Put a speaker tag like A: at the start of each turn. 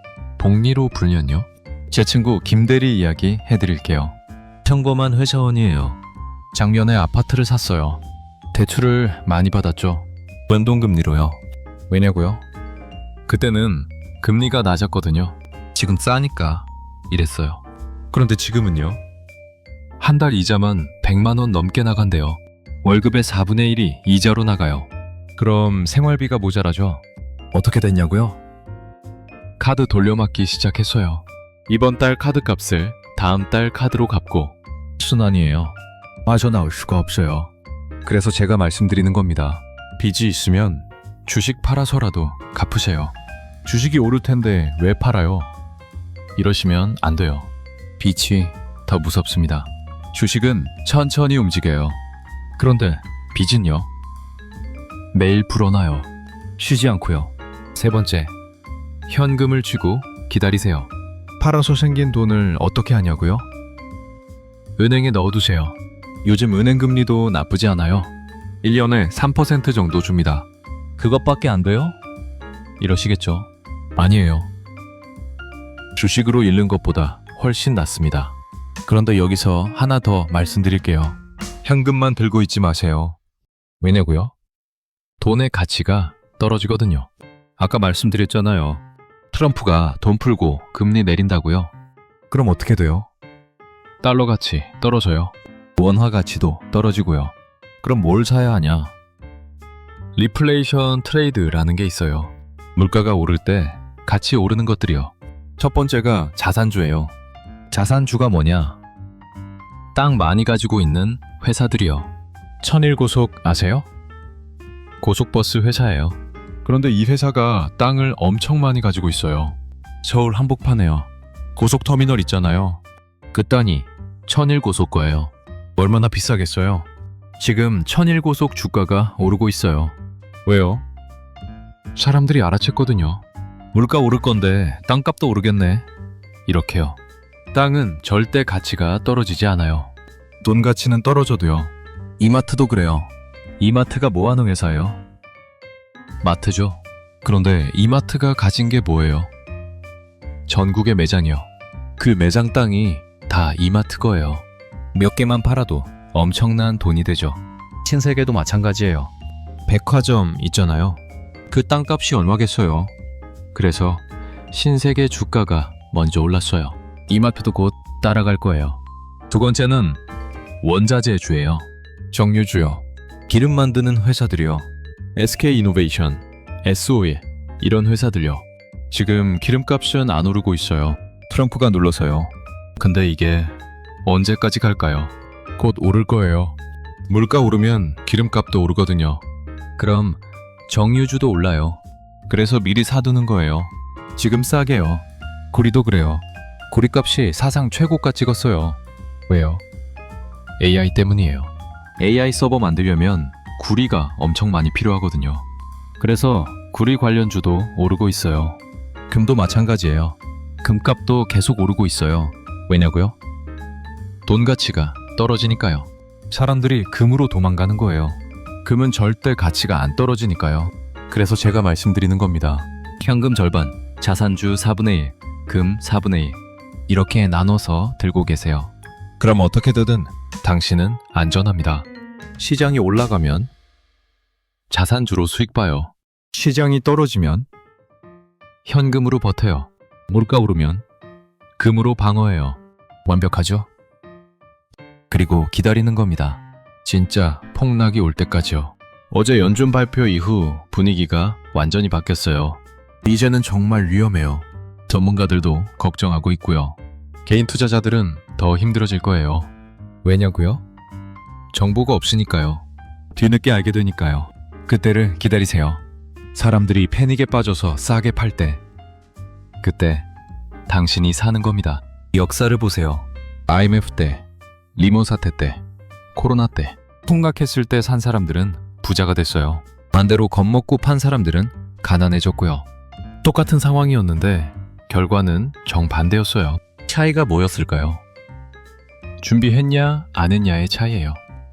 A: 복리로 불면요? 제 친구 김대리 이야기 해드릴게요. 평범한 회사원이에요. 작년에 아파트를 샀어요. 대출을 많이 받았죠. 변동금리로요. 왜냐고요? 그때는 금리가 낮았거든요. 지금 싸니까 이랬어요. 그런데 지금은요? 한 달 이자만 100만 원 넘게 나간대요. 월급의 4분의 1이 이자로 나가요. 그럼 생활비가 모자라죠? 어떻게 됐냐고요? 카드 돌려막기 시작했어요. 이번 달 카드 값을 다음 달 카드로 갚고 순환이에요. 빠져나올 수가 없어요. 그래서 제가 말씀드리는 겁니다. 빚이 있으면 주식 팔아서라도 갚으세요. 주식이 오를 텐데 왜 팔아요? 이러시면 안 돼요. 빚이 더 무섭습니다. 주식은 천천히 움직여요. 그런데 빚은요? 매일 불어나요. 쉬지 않고요. 세 번째, 현금을 쥐고 기다리세요. 팔아서 생긴 돈을 어떻게 하냐고요? 은행에 넣어두세요. 요즘 은행 금리도 나쁘지 않아요. 1년에 3% 정도 줍니다. 그것밖에 안 돼요? 이러시겠죠? 아니에요. 주식으로 잃는 것보다 훨씬 낫습니다. 그런데 여기서 하나 더 말씀드릴게요. 현금만 들고 있지 마세요. 왜냐고요? 돈의 가치가 떨어지거든요. 아까 말씀드렸잖아요. 트럼프가 돈 풀고 금리 내린다고요. 그럼 어떻게 돼요? 달러 가치 떨어져요. 원화 가치도 떨어지고요. 그럼 뭘 사야 하냐? 리플레이션 트레이드라는 게 있어요. 물가가 오를 때 같이 오르는 것들이요. 첫 번째가 자산주예요. 자산주가 뭐냐? 땅 많이 가지고 있는 회사들이요. 천일고속 아세요? 고속버스 회사예요. 그런데 이 회사가 땅을 엄청 많이 가지고 있어요. 서울 한복판에요. 고속터미널 있잖아요. 그 땅이 천일고속 거예요. 얼마나 비싸겠어요? 지금 천일고속 주가가 오르고 있어요. 왜요? 사람들이 알아챘거든요. 물가 오를 건데 땅값도 오르겠네. 이렇게요. 땅은 절대 가치가 떨어지지 않아요. 돈 가치는 떨어져도요. 이마트도 그래요. 이마트가 뭐 하는 회사예요? 마트죠. 그런데 이마트가 가진 게 뭐예요? 전국의 매장이요. 그 매장 땅이 다 이마트 거예요. 몇 개만 팔아도 엄청난 돈이 되죠. 신세계도 마찬가지예요. 백화점 있잖아요. 그 땅값이 얼마겠어요? 그래서 신세계 주가가 먼저 올랐어요. 이마트도 곧 따라갈 거예요. 두 번째는 원자재주예요. 정유주요. 기름 만드는 회사들이요. SK 이노베이션, SO일 이런 회사들요. 지금 기름값은 안 오르고 있어요. 트럼프가 눌러서요. 근데 이게 언제까지 갈까요? 곧 오를 거예요. 물가 오르면 기름값도 오르거든요. 그럼 정유주도 올라요. 그래서 미리 사두는 거예요. 지금 싸게요. 구리도 그래요. 구리값이 사상 최고가 찍었어요. 왜요? AI 때문이에요. AI 서버 만들려면 구리가 엄청 많이 필요하거든요. 그래서 구리 관련주도 오르고 있어요. 금도 마찬가지예요. 금값도 계속 오르고 있어요. 왜냐고요? 돈 가치가 떨어지니까요. 사람들이 금으로 도망가는 거예요. 금은 절대 가치가 안 떨어지니까요. 그래서 제가 말씀드리는 겁니다. 현금 절반, 자산주 4분의 1, 금 4분의 1. 이렇게 나눠서 들고 계세요. 그럼 어떻게든 당신은 안전합니다. 시장이 올라가면 자산주로 수익 봐요. 시장이 떨어지면 현금으로 버텨요. 물가 오르면 금으로 방어해요. 완벽하죠? 그리고 기다리는 겁니다. 진짜 폭락이 올 때까지요. 어제 연준 발표 이후 분위기가 완전히 바뀌었어요. 이제는 정말 위험해요. 전문가들도 걱정하고 있고요. 개인 투자자들은 더 힘들어질 거예요. 왜냐고요? 정보가 없으니까요. 뒤늦게 알게 되니까요. 그때를 기다리세요. 사람들이 패닉에 빠져서 싸게 팔 때. 그때 당신이 사는 겁니다. 역사를 보세요. IMF 때, 리먼 사태 때, 코로나 때, 폭락했을 때 산 사람들은 부자가 됐어요. 반대로 겁먹고 판 사람들은 가난해졌고요. 똑같은 상황이었는데 결과는 정반대였어요. 차이가 뭐였을까요? 준비했냐, 안 했냐의 차이예요.